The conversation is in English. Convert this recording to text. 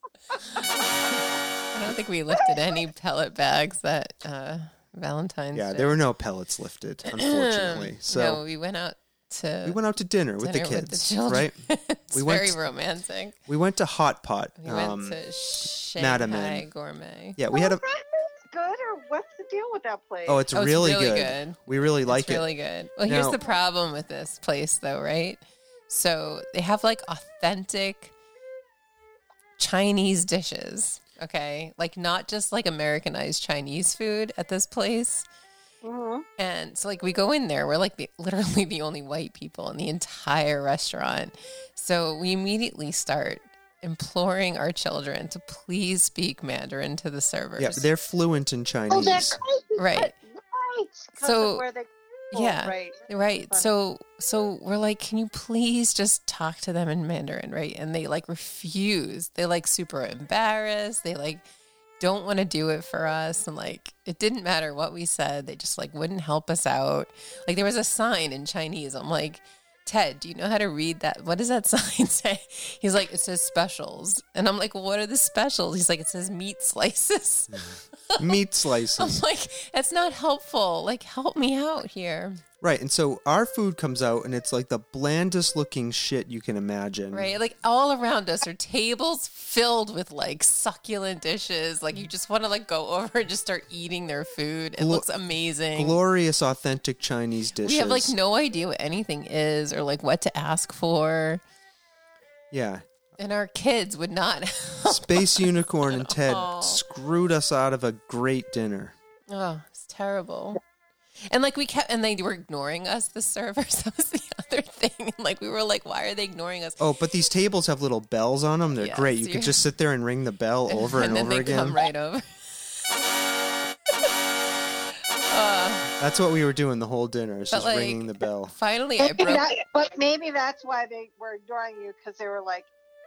I don't think we lifted any pellet bags that uh, Valentine's. Yeah, Day. there were no pellets lifted, unfortunately. no, So we went out to we went out to dinner with the dinner with the kids, children. right? it's we went very to- romantic. We went to Hot Pot. We Um, went to Madam Shanghai N. Gourmet. yeah, we had a. good or what's the deal with that place? Oh, it's, Oh, it's really, really good. good. We really like it's it. really good. Well, here's Now- the problem with this place, though, right? So they have like authentic Chinese dishes. Okay, like not just like Americanized Chinese food at this place. Mhm. And so, like, we go in there, we're like the, literally the only white people in the entire restaurant. So we immediately start imploring our children to please speak Mandarin to the servers. Yeah, they're fluent in Chinese. Oh, that's crazy. Right. Right. 'Cause So- of where they, Yeah. Right. Right. Fun. So so we're like, can you please just talk to them in Mandarin, right? And they like refuse. They like super embarrassed. They like don't want to do it for us and like it didn't matter what we said. They just like wouldn't help us out. Like there was a sign in Chinese. I'm like, "Ted, do you know how to read that? What does that sign say?" He's like, "It says specials." And I'm like, "What are the specials?" He's like, "It says meat slices." Meat I'm slices. like, "That's not helpful. Like help me out here." Right, and so our food comes out and it's like the blandest looking shit you can imagine. Right? Like all around us are tables filled with like succulent dishes. Like you just want to like go over and just start eating their food. It Glo- looks amazing. Glorious authentic Chinese dishes. we have like no idea what anything is or like what to ask for. Yeah. And our kids would not. Space Unicorn and Ted all. screwed us out of a great dinner. oh, it's terrible. And like we kept, and they were ignoring us, the servers. That was the other thing. Like we were like, why are they ignoring us? Oh, but these tables have little bells on them. They're Yes, great. You you- could just sit there and ring the bell over and, then over they again. come right over. That's what we were doing the whole dinner. Is But, just like- ringing the bell. Finally, I Maybe broke that- but maybe that's why they were ignoring you because they were like,